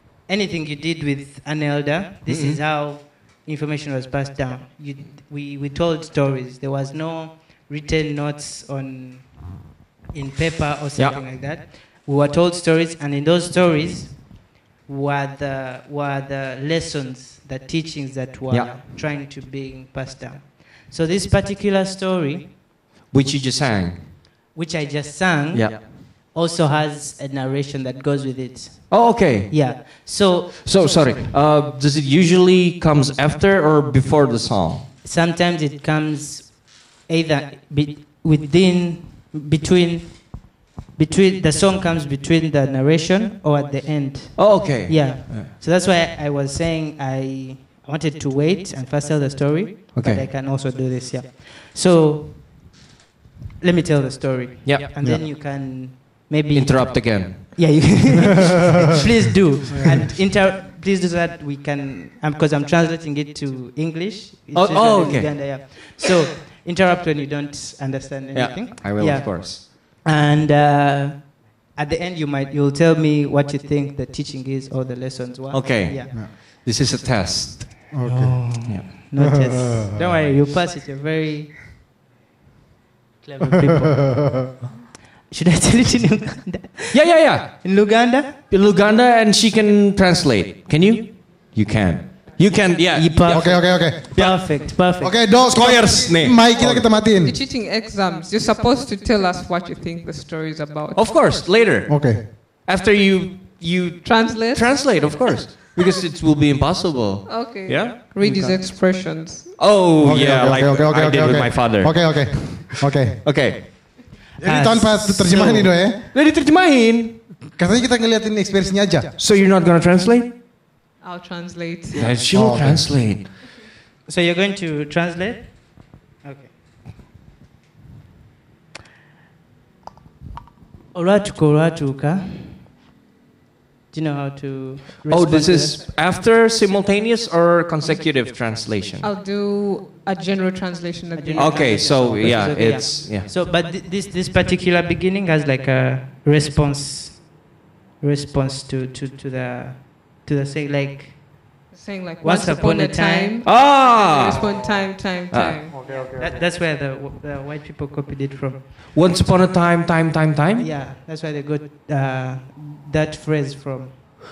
anything you did with an elder, this is how information was passed down. You, Mm-hmm. we we told stories. There was no written notes on in paper or something like that. We were told stories, and in those stories were the were the lessons, the teachings that were Yeah. trying to being passed down. So this particular story, Which you just sang. which I just sang, Yeah. also has a narration that goes with it. Oh, okay. Yeah. So So sorry. Uh, does it usually comes after or before the song? sometimes it comes either be, within between between the song comes between the narration or at the end oh okay yeah Yeah. so that's why i was saying i wanted to wait and first tell the story but Okay. i can also do this yeah so let me tell the story Yeah. and then you can maybe Interrupt again. yeah you please do and inter please do so that we can because i'm translating it to english It's Oh, just oh, like okay. Uganda, yeah. So interrupt when you don't understand Yeah, anything. I will, of course. And uh, at the end, you might you'll tell me what you think the teaching is or the lessons were. Okay. Yeah. This is a test. Okay. Oh. Yeah. No test. Don't worry, you pass it. You're very clever people. Should I tell it in Uganda? Yeah, yeah, yeah. In Luganda? In Luganda, and she can translate. Can you? You can. You can. Yeah. Okay, okay, okay. Perfect, perfect. Oke, dos Squares nih. Mic kita kita matiin. You're cheating exams. You're supposed to tell us what you think the story is about. Oh, Of course, later. Okay. After you you translate. Translate, of course, because it will be impossible. Okay. Yeah. Read his expressions. Oh Oke, yeah, oke, like oke, oke, I oke, did with oke. my father. Oke, oke. Oke. Okay. Ini tanpa terjemahan ini, Do, ya? Udah diterjemahin. Katanya kita ngeliatin ekspresinya aja. So you're not gonna translate? I'll translate. Yeah, she will translate. So you're going to translate? Okay. Olwatuka olwatuuka. Do you know how to? Oh, respond this to is after simultaneous or consecutive translation? I'll do a general translation at the end. Okay, so yeah, it's yeah. So, but thi- this this particular beginning has like a response, response to to to the to the say like Saying like once, upon, a time. Ah. Respond time, time, Ah. time. That, that's where the, the white people copied it from. Once upon a time, time, time, time. Yeah, that's why they got uh, that phrase from.